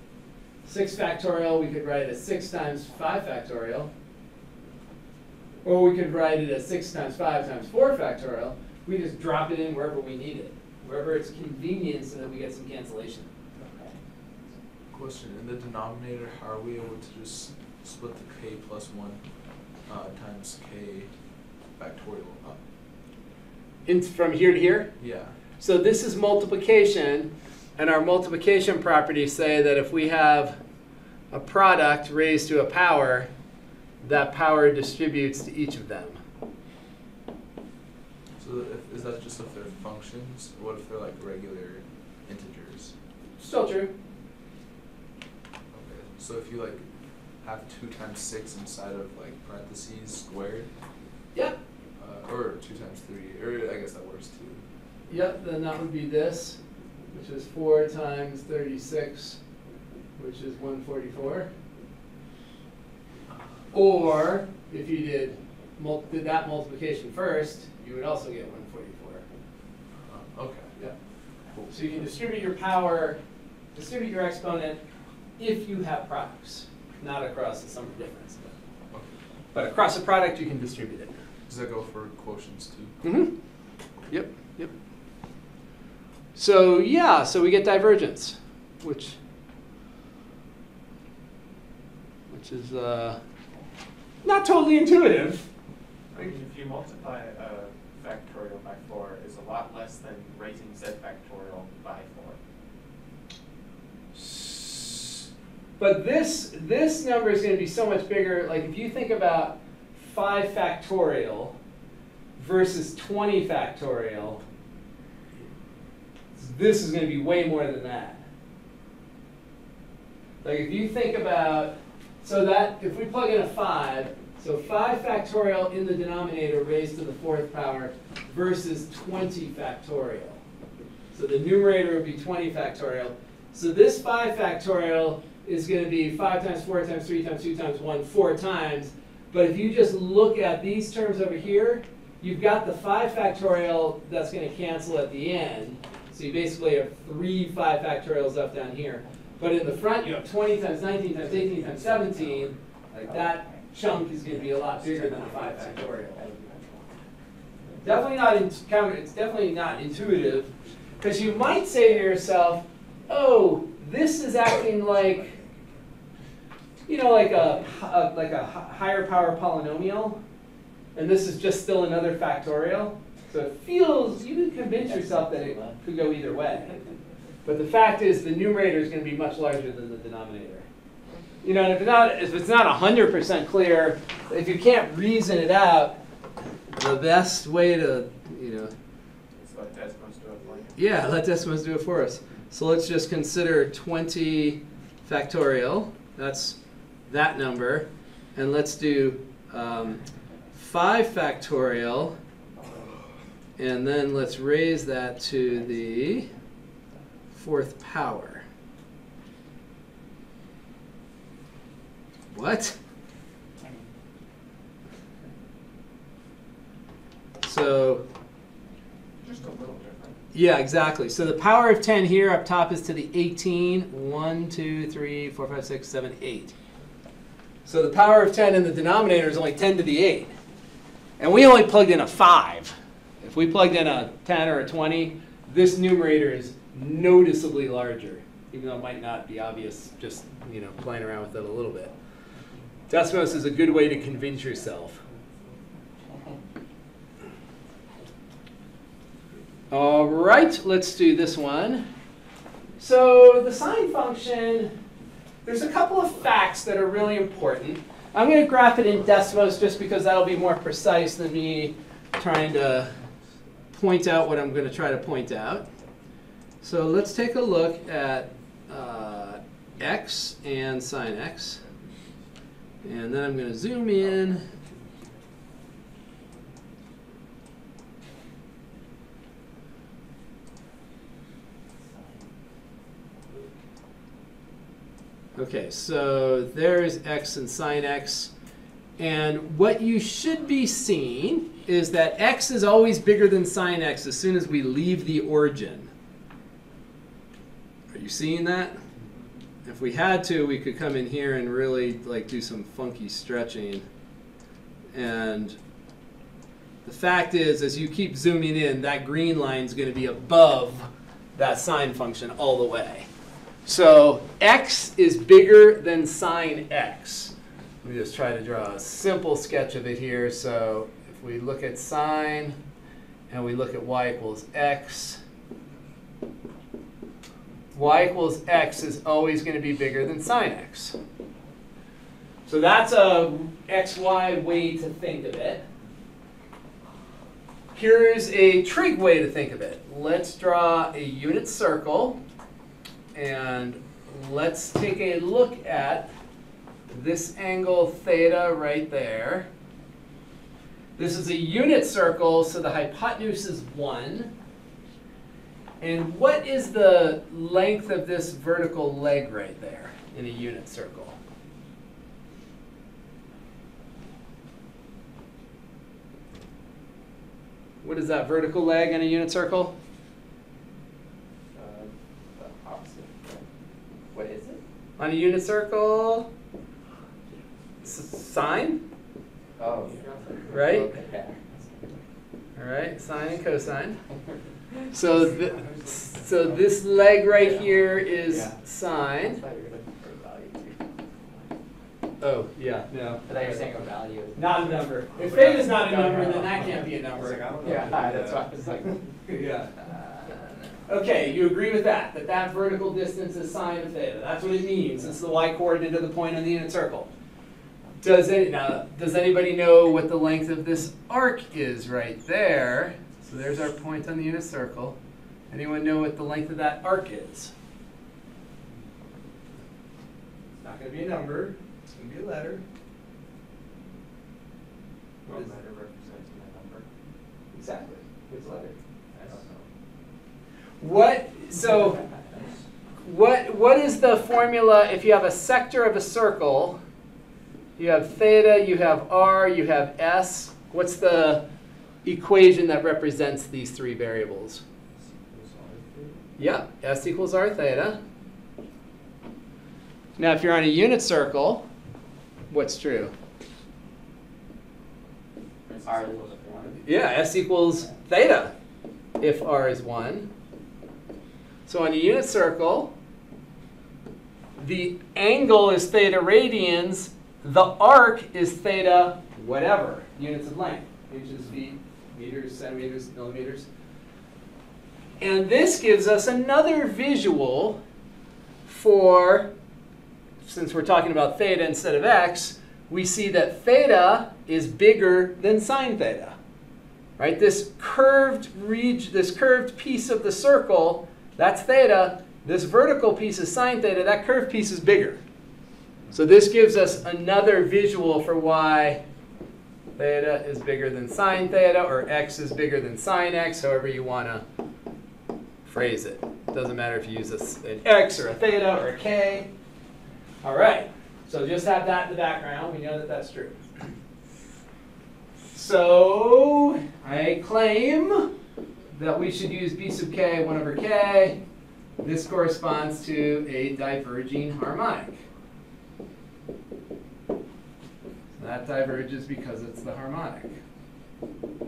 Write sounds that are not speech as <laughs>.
Six factorial, we could write it as six times five factorial. Or we could write it as six times five times four factorial. We just drop it in wherever we need it, wherever it's convenient so that we get some cancellation. Okay. Question, in the denominator, how are we able to just split the k plus one, uh, times k factorial up? In, from here to here? Yeah, So this is multiplication, and our multiplication properties say that if we have a product raised to a power, that power distributes to each of them. so if, is that just if they're functions, what if they're like regular integers? Still true. Okay, so if you like have two times six inside of like parentheses squared, Yep. uh, or two times three, or I guess that works too. Yep, then that would be this, which is four times thirty-six, which is one forty-four. Or if you did mul- did that multiplication first, you would also get one forty-four. Uh, okay. Yep. Cool. So you can distribute your power, distribute your exponent if you have products, not across the sum of difference. Okay. But across a product, you can distribute it. Does that go for quotients too? Mm-hmm. Yep, yep. So yeah, so we get divergence, which which is uh, not totally intuitive. I mean, if you multiply a factorial by four, is a lot less than raising z factorial by four. But this this number is going to be so much bigger. Like if you think about five factorial versus twenty factorial, this is going to be way more than that. Like if you think about so that if we plug in a five, so five factorial in the denominator raised to the fourth power versus twenty factorial. So the numerator would be 20 factorial. So this 5 factorial is going to be 5 times 4 times 3 times 2 times 1, 4 times. But if you just look at these terms over here, you've got the 5 factorial that's going to cancel at the end. So you basically have three 5 factorials up down here. But in the front, you have 20 times 19 times 18 times 17. Like that chunk is going to be a lot bigger than the 5 factorial. Definitely not in. It's definitely not intuitive, because you might say to yourself, "Oh, this is acting like you know, like a, a like a higher power polynomial, and this is just still another factorial. So it feels you can convince yourself that it could go either way. But the fact is, the numerator is going to be much larger than the denominator. You know, if it's not if it's not hundred percent clear, if you can't reason it out, the best way to you know It's like Desmos do it for you. yeah, let Desmos do it for us. So let's just consider 20 factorial. That's that number. And let's do um, 5 factorial. And then let's raise that to the fourth power. What? So Just a little different. yeah, exactly. So the power of 10 here up top is to the 18. 1, 2, 3, 4, 5, 6, 7, 8. So the power of 10 in the denominator is only 10 to the 8. And we only plugged in a 5. If we plugged in a 10 or a 20, this numerator is noticeably larger, even though it might not be obvious just, you know, playing around with it a little bit. Desmos is a good way to convince yourself. All right, let's do this one. So the sine function, there's a couple of facts that are really important. I'm going to graph it in Desmos just because that'll be more precise than me trying to point out what I'm going to try to point out. So let's take a look at uh, x and sine x. And then I'm going to zoom in. Okay, so there's x and sine x. And what you should be seeing is that x is always bigger than sine x as soon as we leave the origin. Are you seeing that? If we had to, we could come in here and really like do some funky stretching. And the fact is, as you keep zooming in, that green line is going to be above that sine function all the way. So x is bigger than sine x. Let me just try to draw a simple sketch of it here. So if we look at sine and we look at y equals x, y equals x is always going to be bigger than sine x. So that's a xy way to think of it. Here's a trig way to think of it. Let's draw a unit circle and let's take a look at this angle theta right there. This is a unit circle, so the hypotenuse is 1. And what is the length of this vertical leg right there in a unit circle? What is that vertical leg in a unit circle? Uh, the opposite. What is it? On a unit circle, sine, Oh. right? Okay. All right, sine and cosine. <laughs> So, th- so this leg right here is Yeah. sine. I thought you were looking for a value too. Oh, yeah, no. I thought you were saying a value. Not a number. If theta is not a number, then that can't be a number. Yeah, that's why I was like. <laughs> Yeah. uh, Okay, you agree with that, that that vertical distance is sine of theta. That's what it means. It's the y coordinate of the point on the unit circle. Does it, now, does anybody know what the length of this arc is right there? So there's our point on the unit circle. Anyone know what the length of that arc is? It's not gonna be a number, it's gonna be a letter. What letter represents that number? Exactly, which letter? I don't know. What, so, what, what is the formula if you have a sector of a circle? You have theta, you have r, you have s. What's the equation that represents these three variables? Yeah, s equals r theta. Now, if you're on a unit circle, what's true? R. Yeah, s equals theta if r is 1. So on a unit circle, the angle is theta radians, the arc is theta whatever, units of length, inches, feet, meters, centimeters, millimeters. And this gives us another visual for, since we're talking about theta instead of x, we see that theta is bigger than sine theta. Right? This curved reg- this curved piece of the circle, that's theta. This vertical piece is sine theta. That curved piece is bigger. So this gives us another visual for why theta is bigger than sine theta, or x is bigger than sine x, however you want to phrase it. It Doesn't matter if you use a, an x or a theta or a k. All right, so just have that in the background. We know that that's true. So I claim that we should use b sub k 1 over k. This corresponds to a diverging harmonic. That diverges because it's the harmonic.